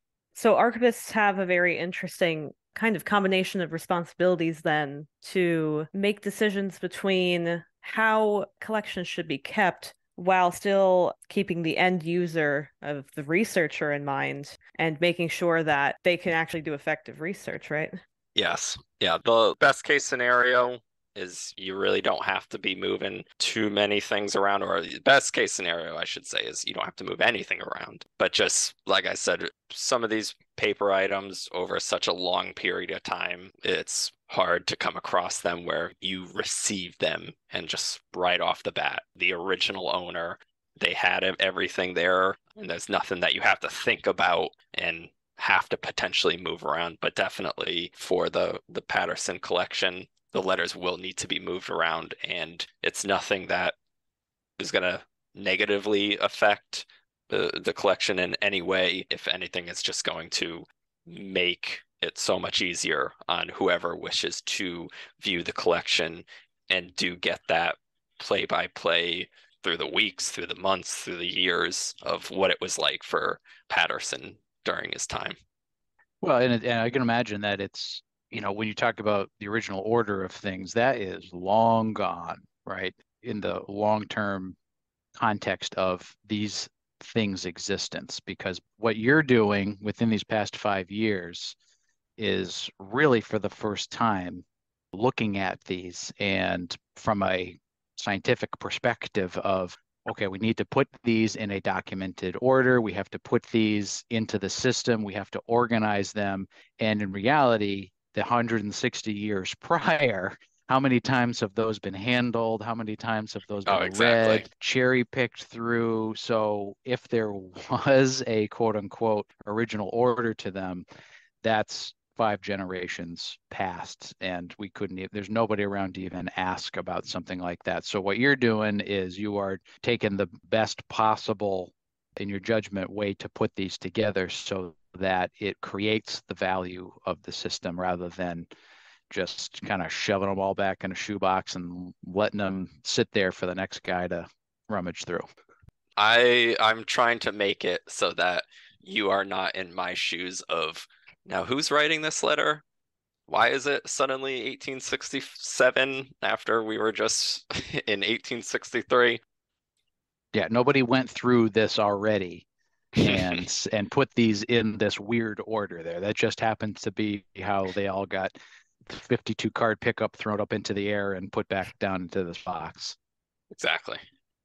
so archivists have a very interesting kind of combination of responsibilities then to make decisions between how collections should be kept while still keeping the end user of the researcher in mind and making sure that they can actually do effective research, right? Yes. Yeah. The best case scenario is you really don't have to be moving too many things around, or the best case scenario, I should say, is you don't have to move anything around. But just like I said, some of these paper items over such a long period of time, it's hard to come across them where you receive them and just right off the bat, the original owner, they had everything there, and there's nothing that you have to think about and have to potentially move around but definitely for the the patterson collection the letters will need to be moved around and it's nothing that is going to negatively affect the the collection in any way if anything it's just going to make it so much easier on whoever wishes to view the collection and do get that play by play through the weeks, through the months, through the years of what it was like for Patterson during his time. Well, and, and I can imagine that it's, you know, when you talk about the original order of things, that is long gone, right? In the long term context of these things' existence, because what you're doing within these past five years is really for the first time looking at these and from a scientific perspective of okay we need to put these in a documented order we have to put these into the system we have to organize them and in reality the 160 years prior how many times have those been handled? How many times have those oh, been Oh, exactly. read cherry picked through? So if there was a quote unquote original order to them that's five generations past and we couldn't e- there's nobody around to even ask about something like that. So what you're doing is you are taking the best possible in your judgment way to put these together so that it creates the value of the system rather than just kind of shoving them all back in a shoebox and letting them sit there for the next guy to rummage through I I'm trying to make it so that you are not in my shoes of now who's writing this letter? Why is it suddenly 1867 after we were just in 1863? Yeah nobody went through this already and and put these in this weird order there. That just happens to be how they all got 52 card pickup thrown up into the air and put back down into this box. Exactly.